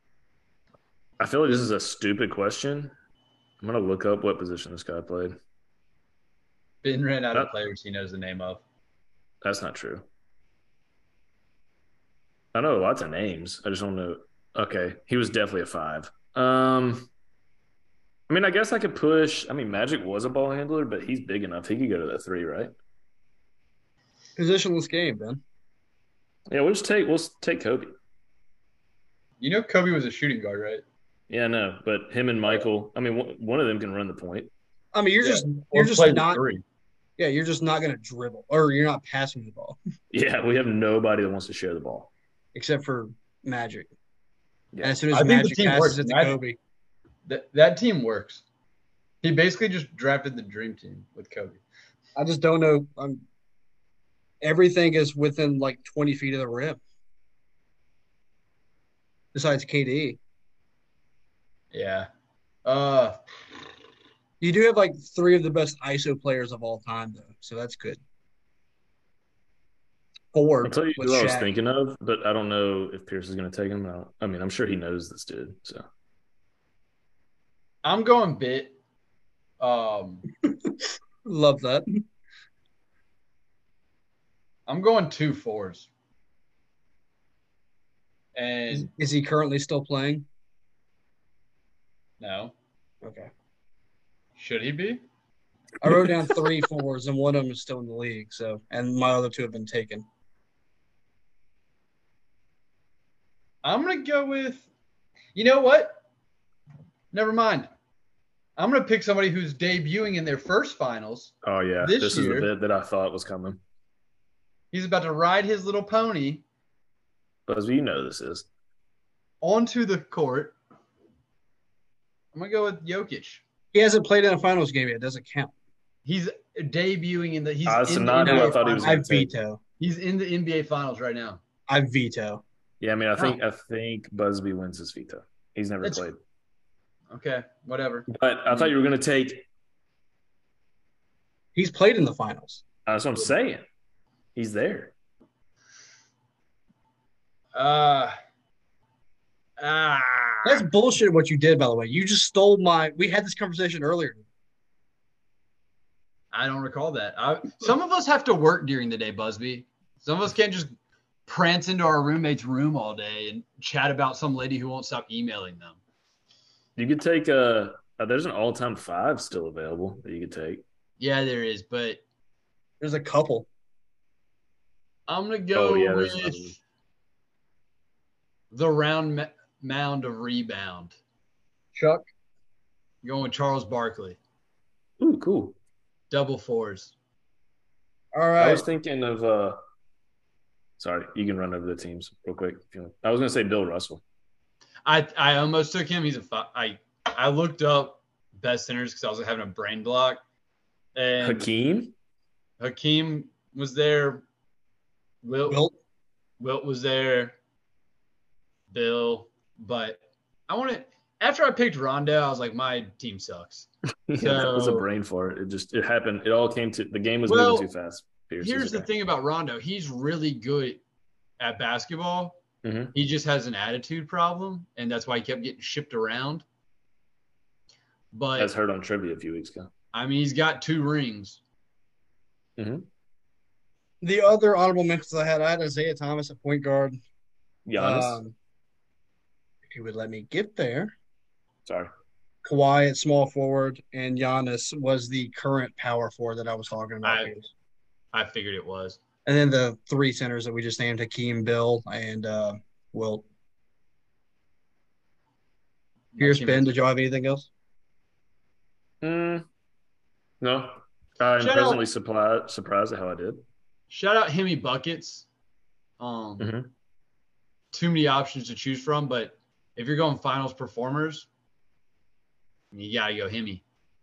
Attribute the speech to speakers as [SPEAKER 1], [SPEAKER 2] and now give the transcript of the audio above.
[SPEAKER 1] I feel like this is a stupid question. I'm gonna look up what position this guy played.
[SPEAKER 2] Ben ran out of
[SPEAKER 1] Uh,
[SPEAKER 2] players he knows the name of.
[SPEAKER 1] That's not true. I know lots of names. I just don't know. Okay, he was definitely a five. Um, I mean, I guess I could push. I mean, Magic was a ball handler, but he's big enough. He could go to the three, right?
[SPEAKER 3] Positionless game, Ben.
[SPEAKER 1] Yeah, we'll just take we'll s- take Kobe.
[SPEAKER 2] You know Kobe was a shooting guard, right?
[SPEAKER 1] Yeah, I know, but him and Michael. I mean, one- one of them can run the point.
[SPEAKER 3] I mean, you're
[SPEAKER 2] Yeah.
[SPEAKER 3] just
[SPEAKER 2] Or
[SPEAKER 3] you're just
[SPEAKER 2] played the
[SPEAKER 3] not
[SPEAKER 2] three.
[SPEAKER 3] yeah you're just not gonna dribble or you're not passing the ball
[SPEAKER 1] Yeah, we have nobody that wants to share the ball.
[SPEAKER 3] except for Magic.
[SPEAKER 1] Yeah.
[SPEAKER 3] And as soon
[SPEAKER 2] I
[SPEAKER 3] as
[SPEAKER 2] think the
[SPEAKER 3] Magic
[SPEAKER 2] team
[SPEAKER 3] passes
[SPEAKER 2] works.
[SPEAKER 3] it to
[SPEAKER 2] Magic-
[SPEAKER 3] Kobe,
[SPEAKER 2] That that team works. He basically just drafted the dream team with Kobe.
[SPEAKER 3] I just don't know. I'm, everything is within like 20 feet of the rim. Besides KD,
[SPEAKER 2] Yeah. Uh
[SPEAKER 3] you do have like three of the best ISO players of all time, though, so that's good. Four.
[SPEAKER 1] I'll tell you
[SPEAKER 3] with
[SPEAKER 1] who I was
[SPEAKER 3] Shaq.
[SPEAKER 1] thinking of, but I don't know if Pierce is going to take him. I, don't- I mean, I'm sure he knows this dude. So
[SPEAKER 2] I'm going bit. Um
[SPEAKER 3] Love that.
[SPEAKER 2] I'm going two fours.
[SPEAKER 3] Is,
[SPEAKER 2] And
[SPEAKER 3] is he currently still playing?
[SPEAKER 2] no.
[SPEAKER 3] Okay.
[SPEAKER 2] Should he be?
[SPEAKER 3] I wrote down three fours, and one of them is still in the league. So, and my other two have been taken.
[SPEAKER 2] I'm gonna go with you know what? Never mind. I'm gonna pick somebody who's debuting in their first finals.
[SPEAKER 1] Oh yeah,
[SPEAKER 2] This
[SPEAKER 1] this, is the
[SPEAKER 2] year-
[SPEAKER 1] bit that I thought was coming.
[SPEAKER 2] He's about to ride his little pony
[SPEAKER 1] Busby, you know this is.
[SPEAKER 2] onto the court. I'm gonna go with Jokic.
[SPEAKER 3] He hasn't played in a finals game yet. Doesn't count.
[SPEAKER 2] He's debuting in the he's,
[SPEAKER 1] Ah, so
[SPEAKER 2] in,
[SPEAKER 1] not
[SPEAKER 2] the
[SPEAKER 1] who I
[SPEAKER 2] NBA,
[SPEAKER 1] thought he was
[SPEAKER 3] I
[SPEAKER 1] gonna take.
[SPEAKER 3] veto.
[SPEAKER 2] he's in the NBA finals right now.
[SPEAKER 3] I veto.
[SPEAKER 1] Yeah, I mean, I think I think Busby wins his veto. He's never
[SPEAKER 2] That's-
[SPEAKER 1] played.
[SPEAKER 2] Okay, whatever.
[SPEAKER 1] But I thought you were going to take.
[SPEAKER 3] He's played in the finals.
[SPEAKER 1] uh, That's what I'm saying. He's there.
[SPEAKER 2] Uh ah,
[SPEAKER 3] That's bullshit what you did, by the way. You just stole my we had this conversation earlier.
[SPEAKER 2] I don't recall that. I, some of us have to work during the day, Busby. Some of us can't just prance into our roommate's room all day and chat about some lady who won't stop emailing them.
[SPEAKER 1] You could take a. Uh, there's an all-time five still available that you could take.
[SPEAKER 2] Yeah, there is, but
[SPEAKER 3] There's a couple.
[SPEAKER 2] I'm gonna go
[SPEAKER 1] Oh, yeah, there's another one.
[SPEAKER 2] with the round ma- mound of rebound.
[SPEAKER 3] Chuck.
[SPEAKER 2] Going with Charles Barkley,
[SPEAKER 1] Ooh, cool.
[SPEAKER 2] double fours.
[SPEAKER 3] All
[SPEAKER 1] I
[SPEAKER 3] right.
[SPEAKER 1] was thinking of uh sorry, you can run over the teams real quick. If you want. I was gonna say Bill Russell.
[SPEAKER 2] I I almost took him. He's a fi- I I looked up best centers because I was having a brain block, and Hakeem,
[SPEAKER 1] Hakeem?
[SPEAKER 2] was there. Wilt, Wilt
[SPEAKER 3] Wilt.
[SPEAKER 2] was there. Bill, but I want to. After I picked Rondo, I was like, my team sucks.
[SPEAKER 1] Yeah, that was a
[SPEAKER 2] So-
[SPEAKER 1] brain fart. It just it happened. It all came to the game was
[SPEAKER 2] Well,
[SPEAKER 1] moving too fast. Pierce,
[SPEAKER 2] Here's
[SPEAKER 1] it's
[SPEAKER 2] the
[SPEAKER 1] okay.
[SPEAKER 2] thing about Rondo. He's really good at basketball.
[SPEAKER 1] Mhm.
[SPEAKER 2] He just has an attitude problem, and that's why he kept getting shipped around. But
[SPEAKER 1] As heard on trivia a few weeks ago.
[SPEAKER 2] I mean, he's got two rings.
[SPEAKER 1] Mhm.
[SPEAKER 3] The other honorable mentions I had, I had Isaiah Thomas at point guard.
[SPEAKER 1] Giannis.
[SPEAKER 3] Um, if you would let me get there,
[SPEAKER 1] Sorry.
[SPEAKER 3] Kawhi at small forward and Giannis was the current power forward that I was talking about.
[SPEAKER 2] I- I figured it was.
[SPEAKER 3] and then the three centers that we just named Hakeem, Bill, and uh, Wilt. Here's Ben. Did y'all have anything else?
[SPEAKER 1] Mm, no. I'm
[SPEAKER 2] Shut up.
[SPEAKER 1] presently suppli- surprised at how I did.
[SPEAKER 2] Shout out Hemi Buckets. Um,
[SPEAKER 1] Mhm.
[SPEAKER 2] Too many options to choose from, but if you're going finals performers, you gotta go Hemi.